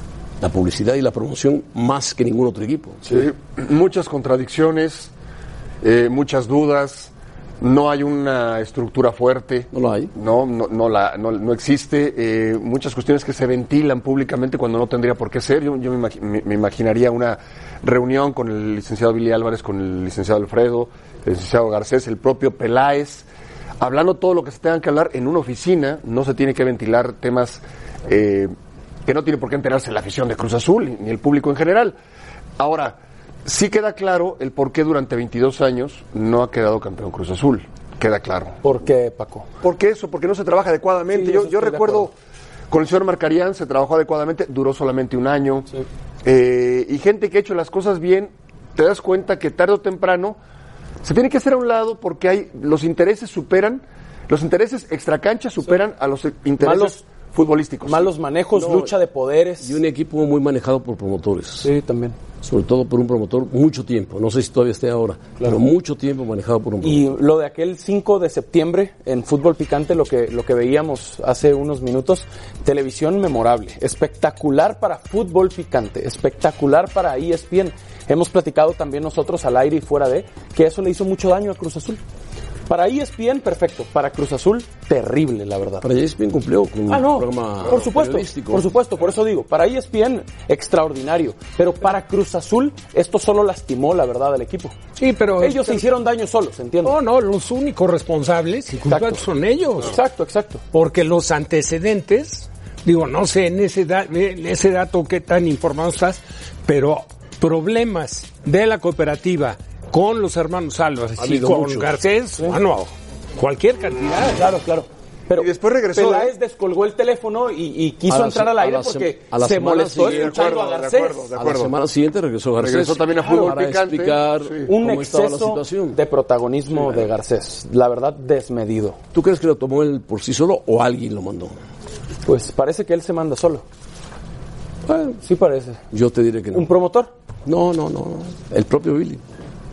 la publicidad y la promoción más que ningún otro equipo. Sí, muchas contradicciones, eh, muchas dudas. No hay una estructura fuerte. No hay. No, no, la, no, no existe. eh, muchas cuestiones que se ventilan públicamente cuando no tendría por qué ser. Yo, yo me, imagi- me- me imaginaría una reunión con el licenciado Billy Álvarez, con el licenciado Alfredo, el licenciado Garcés, el propio Peláez, hablando todo lo que se tengan que hablar en una oficina. No se tiene que ventilar temas eh, que no tiene por qué enterarse la afición de Cruz Azul ni el público en general. Ahora, sí queda claro el por qué durante 22 años no ha quedado campeón Cruz Azul. Queda claro. ¿Por qué, Paco? Porque eso, porque no se trabaja adecuadamente. Sí, yo eso yo estoy de recuerdo con el señor Marcarián se trabajó adecuadamente, duró solamente un año. Eh, y gente que ha hecho las cosas bien, te das cuenta que tarde o temprano se tiene que hacer a un lado porque hay los intereses superan, los intereses extracancha superan a los intereses Malos- futbolísticos. Malos manejos, No, lucha de poderes. Y un equipo muy manejado por promotores. Sí, también. Sobre todo por un promotor mucho tiempo, no sé si todavía esté ahora, pero mucho tiempo manejado por un promotor. Y lo de aquel 5 de septiembre en Fútbol Picante, lo que, lo que veíamos hace unos minutos, televisión memorable, espectacular para Fútbol Picante, espectacular para E ESPN. Hemos platicado también nosotros al aire y fuera de que eso le hizo mucho daño a Cruz Azul. Para E ESPN, perfecto. Para Cruz Azul, terrible, la verdad. Para ESPN cumplió con Ah, no, un programa por supuesto, periodístico. por supuesto, por eso digo, para E ESPN, extraordinario. Pero para Cruz Azul, esto solo lastimó, la verdad, al equipo. Sí, pero Ellos se hicieron daño solos, entiendo. No, no, los únicos responsables y culpables son ellos. Exacto, exacto. Porque los antecedentes, digo, no sé en ese, da- en ese dato qué tan informado estás, pero problemas de la cooperativa con los hermanos Álvarez Ha y habido con muchos. Garcés, Sí. bueno, cualquier cantidad. Claro, claro. Pero Y Pues después regresó, ¿eh? ¿eh? Peláez descolgó el teléfono y, y quiso A la entrar se- al a aire la sem- porque a la se semana molestó siguiente. escuchando a De acuerdo, Garcés. de acuerdo. A la semana siguiente regresó Garcés. Regresó también a fútbol Para picante. explicar Sí. un cómo estaba la exceso de protagonismo de Garcés. La verdad, desmedido. ¿Tú crees que lo tomó él por sí solo o alguien lo mandó? Pues parece que él se manda solo. Bueno, sí parece. Yo te diré que no. ¿Un promotor? No, no, no. El propio Billy.